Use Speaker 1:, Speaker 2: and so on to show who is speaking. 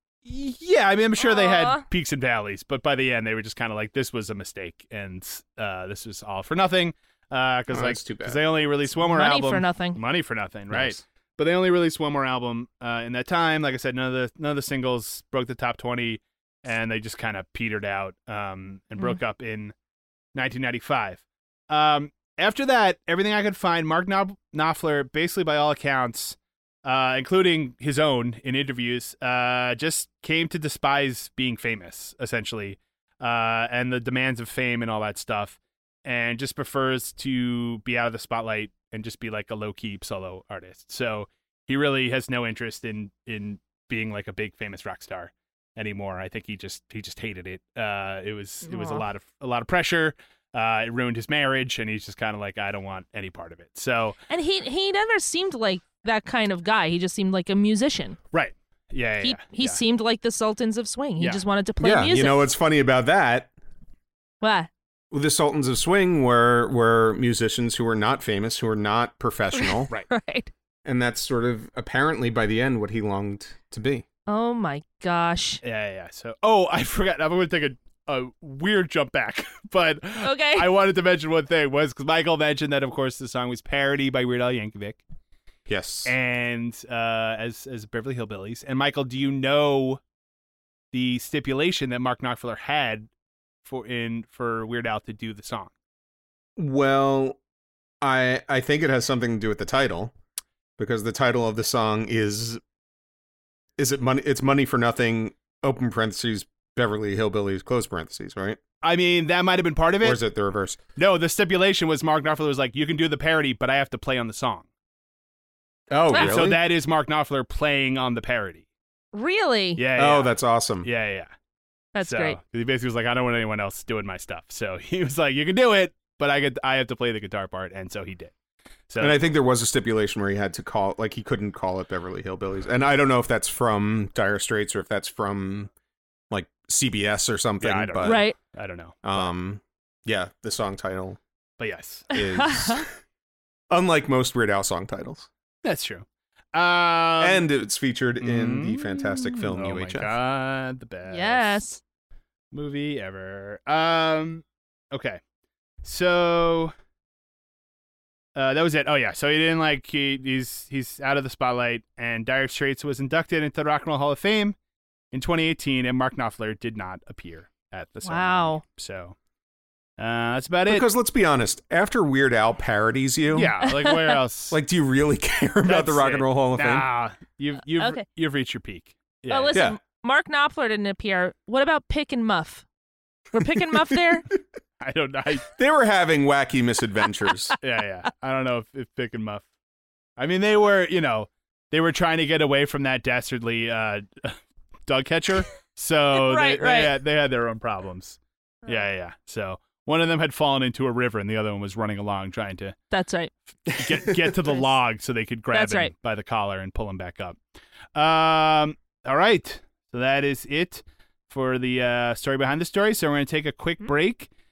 Speaker 1: Yeah, I mean, I'm sure they
Speaker 2: Aw.
Speaker 1: had peaks and valleys, but by the end, they were just kind of like, "This was a mistake, and uh, this was all for nothing." Because
Speaker 3: Oh,
Speaker 1: like,
Speaker 3: that's too bad.
Speaker 1: they only released one more
Speaker 2: Money
Speaker 1: album
Speaker 2: for nothing.
Speaker 1: money for nothing, right?
Speaker 3: Nice.
Speaker 1: But they only released one more album uh, in that time. Like I said, none of the none of the singles broke the top twenty, and they just kind of petered out um, and broke up in 1995. Um, after that, everything I could find, Mark Knopf- Knopfler, basically by all accounts, uh, including his own in interviews, uh, just came to despise being famous, essentially, uh, and the demands of fame and all that stuff, and just prefers to be out of the spotlight and just be like a low key solo artist. So he really has no interest in in being like a big famous rock star anymore. I think he just he just hated it. Uh, it was it was a
Speaker 2: Aw.
Speaker 1: lot of a lot of pressure. Uh, it ruined his marriage, and he's just kind of like, I don't want any part of it. So
Speaker 2: And he he never seemed like that kind of guy. He just seemed like a musician.
Speaker 1: right, yeah, yeah,
Speaker 2: he
Speaker 1: yeah,
Speaker 2: he
Speaker 1: yeah.
Speaker 2: seemed like the Sultans of Swing. He
Speaker 1: Yeah.
Speaker 2: just wanted to play
Speaker 3: yeah,
Speaker 2: music.
Speaker 3: you know what's funny about that?
Speaker 2: what?
Speaker 3: The Sultans of Swing were were musicians who were not famous, who were not professional,
Speaker 1: Right.
Speaker 2: Right.
Speaker 3: and that's sort of apparently by the end what he longed to be.
Speaker 2: Oh my gosh.
Speaker 1: Yeah, yeah, yeah. So, oh, I forgot. I'm going to take a, a weird jump back, but
Speaker 2: Okay.
Speaker 1: I wanted to mention one thing was because Michael mentioned that, of course, the song was parody by Weird Al Yankovic
Speaker 3: Yes.
Speaker 1: and uh, as as Beverly Hillbillies. And Michael, do you know the stipulation that Mark Knopfler had for in for Weird Al to do the song?
Speaker 3: well, I I think it has something to do with the title because the title of the song is is it money it's money for nothing open parentheses Beverly Hillbillies close parentheses, right?
Speaker 1: I mean, that might have been part of
Speaker 3: Or
Speaker 1: it.
Speaker 3: is it the reverse?
Speaker 1: No, the stipulation was Mark Knopfler was like, you can do the parody, but I have to play on the song.
Speaker 3: Oh,
Speaker 2: Ah.
Speaker 3: really?
Speaker 1: So that is Mark Knopfler playing on the parody.
Speaker 2: really?
Speaker 1: Yeah. yeah.
Speaker 3: Oh, that's awesome.
Speaker 1: Yeah, yeah.
Speaker 2: That's
Speaker 1: so,
Speaker 2: great.
Speaker 1: He basically was like, I don't want anyone else doing my stuff. So he was like, you can do it, but I get, I have to play the guitar part, and so he did. So
Speaker 3: And I think there was a stipulation where he had to call, like he couldn't call it Beverly Hillbillies. And I don't know if that's from Dire Straits or if that's from like CBS or something.
Speaker 1: Yeah, I don't
Speaker 3: but
Speaker 1: know.
Speaker 2: Right.
Speaker 1: I don't know,
Speaker 3: um, yeah, the song title
Speaker 1: but yes,
Speaker 3: is unlike most Weird Al song titles,
Speaker 1: that's true. Um, mm,
Speaker 3: and it's featured in the fantastic film
Speaker 1: oh
Speaker 3: UHF.
Speaker 1: my god, the best
Speaker 2: Yes.
Speaker 1: movie ever. Um, okay, so uh, that was it. Oh yeah, so he didn't like he, he's he's out of the spotlight, and Dire Straits was inducted into the Rock and Roll Hall of Fame in 2018, and Mark Knopfler did not appear at the ceremony.
Speaker 2: Wow.
Speaker 1: So uh, that's about it.
Speaker 3: Because let's be honest, after Weird Al parodies you,
Speaker 1: yeah, like where else?
Speaker 3: like do you really care about the
Speaker 1: That's
Speaker 3: Rock
Speaker 1: it.
Speaker 3: and Roll Hall of Fame?
Speaker 1: nah, you've you've
Speaker 2: Okay.
Speaker 1: you've reached your peak. Yeah,
Speaker 2: But
Speaker 1: yeah.
Speaker 2: listen,
Speaker 3: Yeah.
Speaker 2: Mark Knopfler didn't appear. What about Pick and Muff? Were Pick and Muff there?
Speaker 1: I don't know. I-
Speaker 3: They were having wacky misadventures.
Speaker 1: yeah, yeah. I don't know if, if Pick and Muff. I mean, they were, you know, they were trying to get away from that dastardly uh, dog catcher. So
Speaker 2: Right,
Speaker 1: they,
Speaker 2: right.
Speaker 1: They, had, they had their own problems. Yeah, yeah. So one of them had fallen into a river, and the other one was running along trying to
Speaker 2: That's right.
Speaker 1: get get to the
Speaker 2: Nice.
Speaker 1: log so they could grab
Speaker 2: That's
Speaker 1: him
Speaker 2: right.
Speaker 1: by the collar and pull him back up. Um, all right, so that is it for the uh, story behind the story. So we're going to take a quick
Speaker 2: Mm-hmm.
Speaker 1: break,